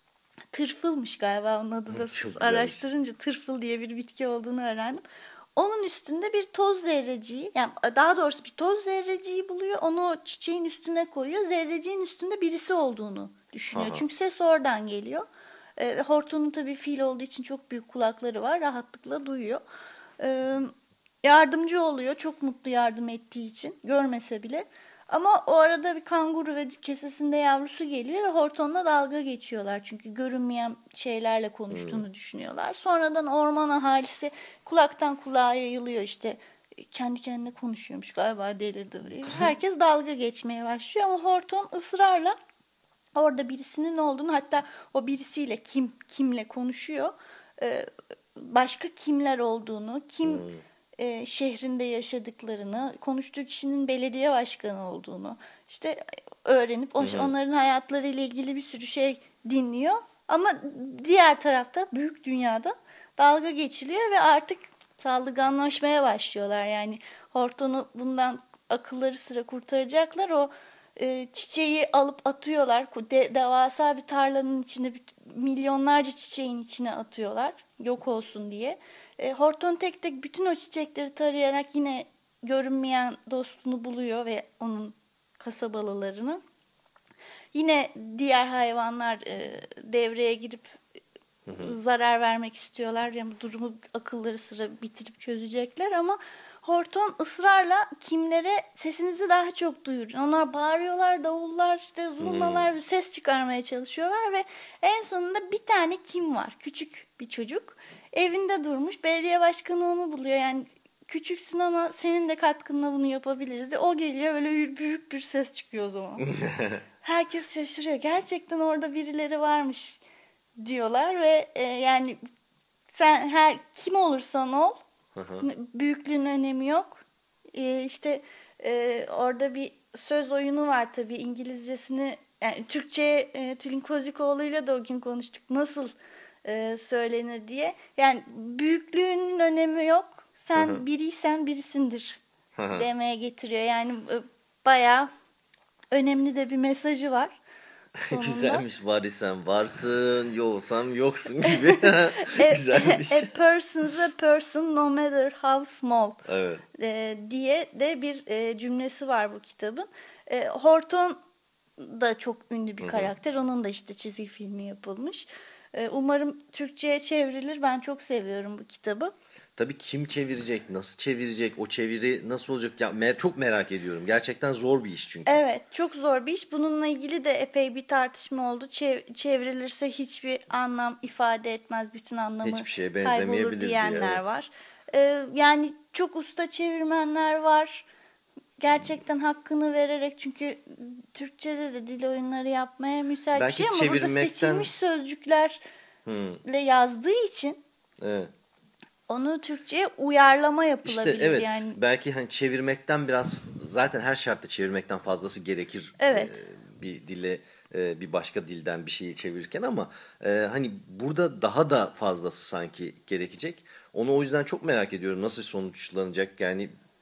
tırfılmış galiba onun adı da Çok araştırınca tırfıl diye bir bitki olduğunu öğrendim. Onun üstünde bir toz zerreciği yani daha doğrusu bir toz zerreciği buluyor. Onu çiçeğin üstüne koyuyor. Zerreciğin üstünde birisi olduğunu düşünüyor. Aha. Çünkü ses oradan geliyor. E, Horton'un tabii fil olduğu için çok büyük kulakları var. Rahatlıkla duyuyor. E, yardımcı oluyor. Çok mutlu yardım ettiği için. Görmese bile. Ama o arada bir kanguru ve kesesinde yavrusu geliyor ve Horton'la dalga geçiyorlar. Çünkü görünmeyen şeylerle konuştuğunu düşünüyorlar. Sonradan orman ahalisi kulaktan kulağa yayılıyor işte kendi kendine konuşuyormuş galiba delirdi. Herkes dalga geçmeye başlıyor ama Horton ısrarla orada birisinin olduğunu hatta o birisiyle kim kimle konuşuyor e, başka kimler olduğunu kim e, şehrinde yaşadıklarını konuştuğu kişinin belediye başkanı olduğunu işte öğrenip onların hayatları ile ilgili bir sürü şey dinliyor ama diğer tarafta büyük dünyada dalga geçiliyor ve artık saldırganlaşmaya başlıyorlar. Yani Horton'u bundan akılları sıra kurtaracaklar. O e, çiçeği alıp atıyorlar. De, devasa bir tarlanın içine milyonlarca çiçeğin içine atıyorlar. Yok olsun diye. E, Horton tek tek bütün o çiçekleri tarayarak yine görünmeyen dostunu buluyor ve onun kasabalılarını. Yine diğer hayvanlar e, devreye girip Hı hı. zarar vermek istiyorlar. Yani bu durumu akılları sıra bitirip çözecekler ama Horton ısrarla kimlere sesinizi daha çok duyurun. Onlar bağırıyorlar, davullar, işte zurnalar hmm. ses çıkarmaya çalışıyorlar ve en sonunda bir tane kim var? Küçük bir çocuk. Evinde durmuş. Belediye başkanı onu buluyor. Yani küçüksün ama senin de katkınla bunu yapabiliriz. O geliyor öyle bir büyük bir ses çıkıyor o zaman. Herkes şaşırıyor. Gerçekten orada birileri varmış diyorlar ve e, yani sen her kim olursan ol büyüklüğün önemi yok. E, işte e, orada bir söz oyunu var tabii İngilizcesini yani Türkçe e, Tülin Kozikoğlu'yla da o gün konuştuk nasıl e, söylenir diye. Yani büyüklüğünün önemi yok. Sen Hı-hı. biriysen birisindir Hı-hı. demeye getiriyor. Yani e, bayağı önemli de bir mesajı var. Güzelmiş var isen varsın yoksan yoksun gibi. Güzelmiş. A, a person's a person no matter how small evet. e, diye de bir e, cümlesi var bu kitabın. E, Horton da çok ünlü bir Hı-hı. karakter. Onun da işte çizgi filmi yapılmış. E, umarım Türkçe'ye çevrilir. Ben çok seviyorum bu kitabı. Tabii kim çevirecek, nasıl çevirecek, o çeviri nasıl olacak? Ya me çok merak ediyorum. Gerçekten zor bir iş çünkü. Evet, çok zor bir iş. Bununla ilgili de epey bir tartışma oldu. Çev çevrilirse hiçbir anlam ifade etmez, bütün anlamı Hiçbir şeye benzemeyebilir diyenler diye, evet. var. Ee, yani çok usta çevirmenler var. Gerçekten hakkını vererek çünkü Türkçe'de de dil oyunları yapmaya müsait Belki bir şey ama burada seçilmiş sözcüklerle hmm. yazdığı için Evet onu Türkçe'ye uyarlama yapılabilir. İşte evet yani. belki hani çevirmekten biraz zaten her şartta çevirmekten fazlası gerekir. Evet. E, bir dile e, bir başka dilden bir şeyi çevirirken ama e, hani burada daha da fazlası sanki gerekecek. Onu o yüzden çok merak ediyorum nasıl sonuçlanacak yani